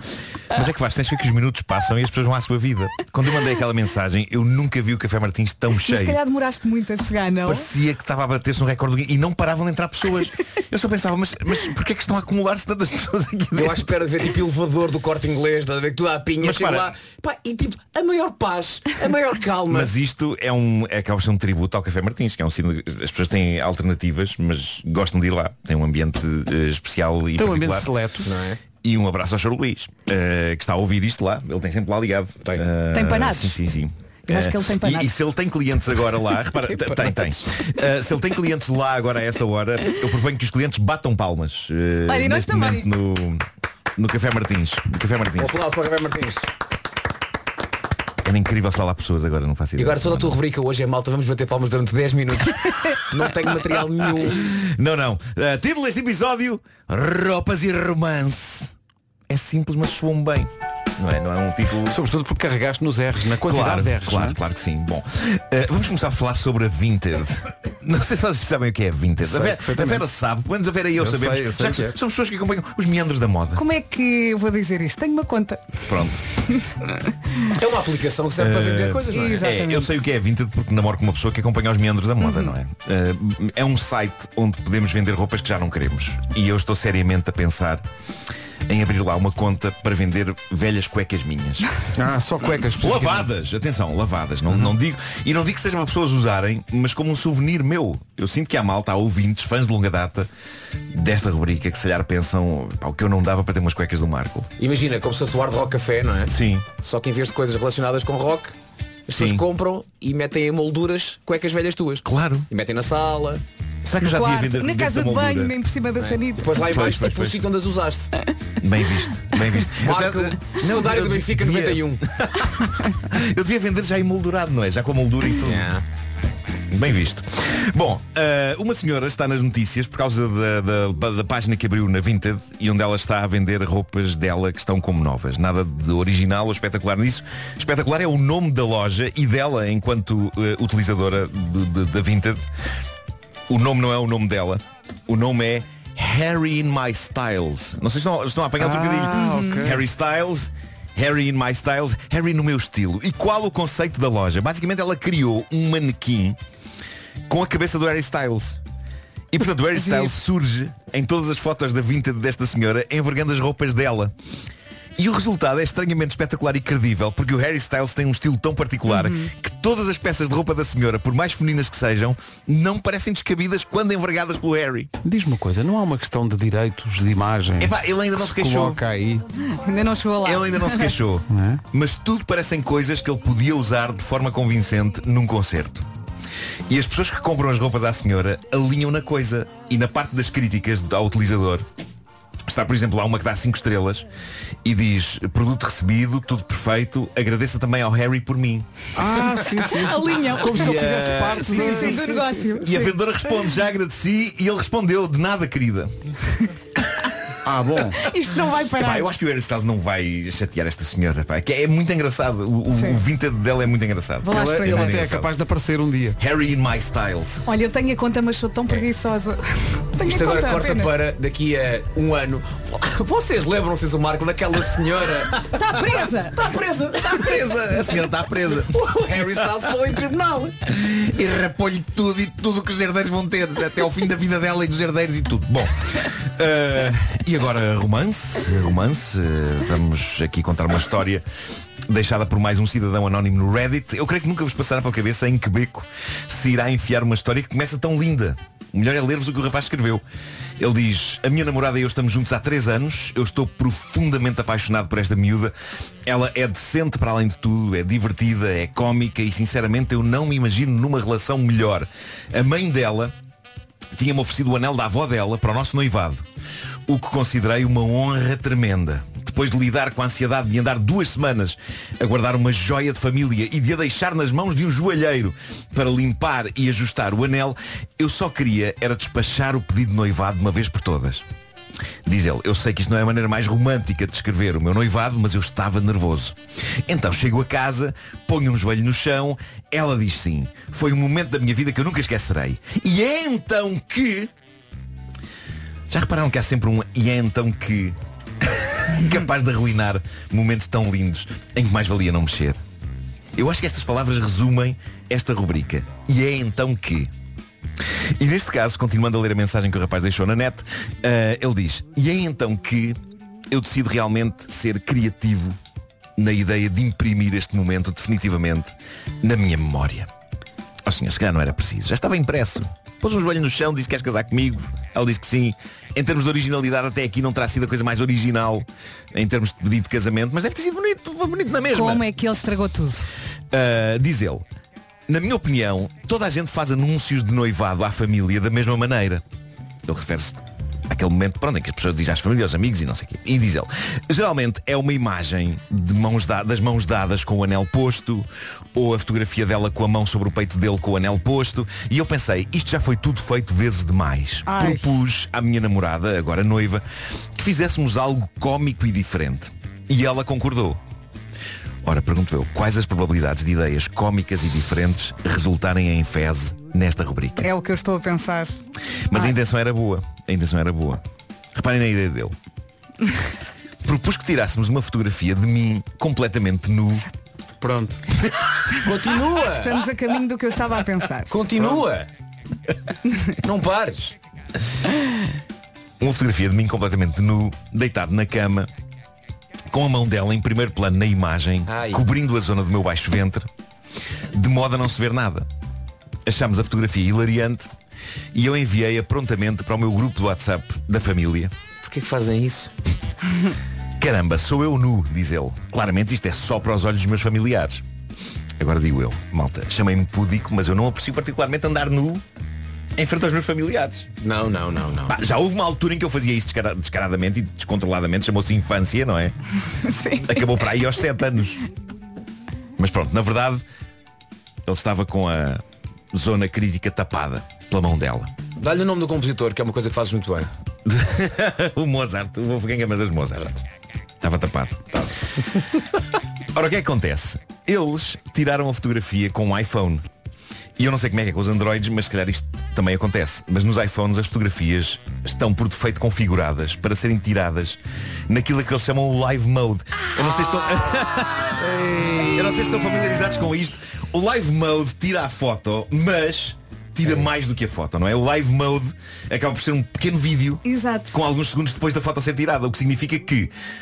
Mas é que vais, tens de ver que os minutos passam e as pessoas vão à sua vida. Quando eu mandei aquela mensagem, eu nunca vi o Café Martins tão Mas se cheio. calhar demoraste muito a chegar, não? Parecia que estava a bater-se um recorde do Guinness e não paravam de entrar pessoas. Eu só pensava, mas, mas porquê é que estão a acumular-se tantas pessoas aqui dentro? Eu à espera de ver tipo elevador do corte inglês, estás a ver que tudo à pinha, Mas chego para. lá, pá, e tipo, a maior paz, a maior calma. Mas isto é um é acaba sendo um tributo ao Café Martins, que é um sino as pessoas têm alternativas, mas gostam de ir lá. Tem um ambiente eh, especial e Tem um ambiente particular. seleto. Não é? E um abraço ao Choro Luís, eh, que está a ouvir isto lá. Ele tem sempre lá ligado. Tem. Eh, Tem panados? Sim, sim, sim. Eu acho Eh, que ele tem e- panados. e, se ele tem clientes agora lá, repara, tem, tem. Eh, se ele tem clientes lá agora a esta hora, eu proponho que os clientes batam palmas. eh, Olha, e nós neste também. momento no, no Café Martins. No Café Martins. Um aplauso para o Gabriel Martins. Era incrível se lá pessoas agora, não faço E ideia. agora toda a Não, tua rubrica hoje é malta, vamos bater palmas durante 10 minutos. Não tenho material nenhum. Não, não. Ah, título deste episódio, Roupas e Romance. É simples, mas soam bem. Não é, não é um título. Sobretudo porque carregaste nos R's, na quantidade Claro, de R's. claro, não é? claro que sim. Bom, ah, vamos começar a falar sobre a Vinted. Não sei se vocês sabem o que é a Vinted. Sei, a, Vera, a perfeitamente. Vera sabe, pelo menos a Vera e eu, Eu sabemos. sei, eu sei já o que é. somos pessoas que acompanham os meandros da moda. Como é que eu vou dizer isto? Tenho uma conta. Pronto. É uma aplicação que serve para vender coisas, não é? Exato. Exatamente. É, eu sei o que é Vinted porque namoro com uma pessoa que acompanha os meandros da Uhum. moda, não é? Uh, é um site onde podemos vender roupas que já não queremos. E eu estou seriamente a pensar em abrir lá uma conta para vender velhas cuecas minhas. Ah, só cuecas. lavadas, atenção, lavadas. Uhum. Não, não digo, e não digo que seja para pessoas usarem, mas como um souvenir meu. Eu sinto que há malta, há ouvintes, fãs de longa data desta rubrica que se calhar pensam "Pá, o que eu não dava para ter umas cuecas do Marco. Imagina, como se fosse o Hard Rock Café, não é? Sim. Só que em vez de coisas relacionadas com rock, as pessoas Sim. compram e metem em molduras cuecas velhas tuas. Claro. E metem na sala. Será que eu já Claro, devia vender na dentro casa da de banho, moldura? nem por cima da sanita. Depois lá em Pois, baixo, pois, tipo pois. o sítio onde as usaste. Bem visto, bem visto. Eu já- Marco, Não, secundário eu do Benfica devia- 91. Eu devia vender já emoldurado, não é? Já com a moldura e tudo. Bem visto. Bom, eh, uma senhora está nas notícias por causa da, da- da página que abriu na Vinted e onde ela está a vender roupas dela que estão como novas. Nada de original ou espetacular nisso. Espetacular é o nome da loja e dela enquanto eh, utilizadora do- do- da Vinted. O nome não é o nome dela. O nome é Harry in My Styles. Não sei se estão, estão a apanhar o trocadilho. Harry Styles. Harry in My Styles, Harry no meu estilo. E qual o conceito da loja? Basicamente ela criou um manequim com a cabeça do Harry Styles. E portanto o Harry Styles surge em todas as fotos da vintage desta senhora envergando as roupas dela. E o resultado é estranhamente espetacular e credível, porque o Harry Styles tem um estilo tão particular que todas as peças de roupa da senhora, por mais femininas que sejam, não parecem descabidas quando envergadas pelo Harry. Diz-me uma coisa, não há uma questão de direitos de imagem. Epá, ele ainda não se queixou. Coloca aí. Ainda não chegou lá. Ele ainda não é? se queixou. Mas tudo parecem coisas que ele podia usar de forma convincente num concerto. E as pessoas que compram as roupas à senhora alinham na coisa. E na parte das críticas ao utilizador, está por exemplo lá uma que dá 5 estrelas e diz produto recebido, tudo perfeito, agradeça também ao Harry por mim. Ah, sim, sim. Alinham. Como se eu fizesse parte do, do negócio. E a vendedora responde, já agradeci, e ele respondeu, de nada querida. Ah, bom. Isto não vai parar. Pá, eu acho que o Harry Styles não vai chatear esta senhora. Pá, que é muito engraçado. O, o, o vintage dela é muito engraçado. Vou lá Ela- espreitar. ela Ele até é é engraçada. capaz de aparecer um dia. Harry in my styles. Olha, eu tenho a conta, mas sou tão preguiçosa. Tenho a Isto agora conta corta apenas. para daqui a um ano. Vocês lembram-se do Marco daquela senhora? Está presa! Está presa! Está presa, a senhora está presa. O Harry Styles falou em tribunal. E rapou-lhe tudo e tudo que os herdeiros vão ter, até ao fim da vida dela e dos herdeiros e tudo. Bom, eh, e agora romance, romance, eh, vamos aqui contar uma história deixada por mais um cidadão anónimo no Reddit. Eu creio que nunca vos passará pela cabeça em que beco se irá enfiar uma história que começa tão linda. O melhor é ler-vos o que o rapaz escreveu. Ele diz, a minha namorada e eu estamos juntos há três anos, eu estou profundamente apaixonado por esta miúda. Ela é decente para além de tudo, é divertida, é cómica e sinceramente eu não me imagino numa relação melhor. A mãe dela tinha-me oferecido o anel da avó dela para o nosso noivado, o que considerei uma honra tremenda. Depois de lidar com a ansiedade de andar duas semanas a guardar uma joia de família e de a deixar nas mãos de um joalheiro para limpar e ajustar o anel, eu só queria era despachar o pedido de noivado de uma vez por todas. Diz ele, eu sei que isto não é a maneira mais romântica de descrever o meu noivado, mas eu estava nervoso. Então chego a casa, ponho um joelho no chão, ela diz sim. Foi um momento da minha vida que eu nunca esquecerei. E é então que. Já repararam que há sempre um e é então que capaz de arruinar momentos tão lindos em que mais valia não mexer. Eu acho que estas palavras resumem esta rubrica. E é então que. E neste caso, continuando a ler a mensagem que o rapaz deixou na net, eh, ele diz, e é então que eu decido realmente ser criativo na ideia de imprimir este momento definitivamente na minha memória. Oh senhor, se calhar não era preciso, já estava impresso. Pôs um joelho no chão, disse que queres casar comigo. Ela disse que sim. Em termos de originalidade, até aqui não terá sido a coisa mais original em termos de pedido de casamento, mas deve ter sido bonito, bonito na mesma. Como é que ele estragou tudo? Uh, diz ele, na minha opinião, toda a gente faz anúncios de noivado à família da mesma maneira. Ele refere-se àquele momento pronto, em que as pessoas dizem às famílias, aos amigos e não sei o quê. E diz ele, geralmente é uma imagem de mãos da- das mãos dadas com o anel posto, ou a fotografia dela com a mão sobre o peito dele com o anel posto. E eu pensei, isto já foi tudo feito vezes demais. Ai. Propus à minha namorada, agora noiva, que fizéssemos algo cómico e diferente. E ela concordou. Ora, pergunto eu, quais as probabilidades de ideias cómicas e diferentes resultarem em fezes nesta rubrica? É o que eu estou a pensar. Mas a intenção era boa. A intenção era boa. Reparem na ideia dele. Propus que tirássemos uma fotografia de mim completamente nu. Pronto. Continua! Estamos a caminho do que eu estava a pensar. Continua! Não pares! Uma fotografia de mim completamente nu, deitado na cama, com a mão dela em primeiro plano na imagem, Ai. cobrindo a zona do meu baixo ventre, de modo a não se ver nada. Achámos a fotografia hilariante e eu enviei-a prontamente para o meu grupo do WhatsApp da família. Porquê que fazem isso? Caramba, sou eu nu, diz ele. Claramente isto é só para os olhos dos meus familiares. Agora digo eu, malta, chamei-me pudico, mas eu não aprecio particularmente andar nu em frente aos meus familiares. Não, não, não, não. Pá, já houve uma altura em que eu fazia isto descara- descaradamente e descontroladamente, chamou-se infância, não é? Sim. Acabou para aí aos 7 anos. Mas pronto, na verdade, ele estava com a zona crítica tapada pela mão dela. Dá-lhe o nome do compositor, que é uma coisa que fazes muito bem. o Mozart, o Wolfgang Amadeus Mozart. Estava tapado. Ora, o que é que acontece? Eles tiraram a fotografia com um iPhone. E eu não sei como é que é com os Androids, mas se calhar isto também acontece. Mas nos iPhones as fotografias estão por defeito configuradas para serem tiradas naquilo que eles chamam o Live Mode. Eu não sei se estão... Eu não sei se estão familiarizados com isto. O live mode tira a foto, mas tira mais do que a foto, não é? O live mode acaba por ser um pequeno vídeo Exato. com alguns segundos depois da foto ser tirada, o que significa que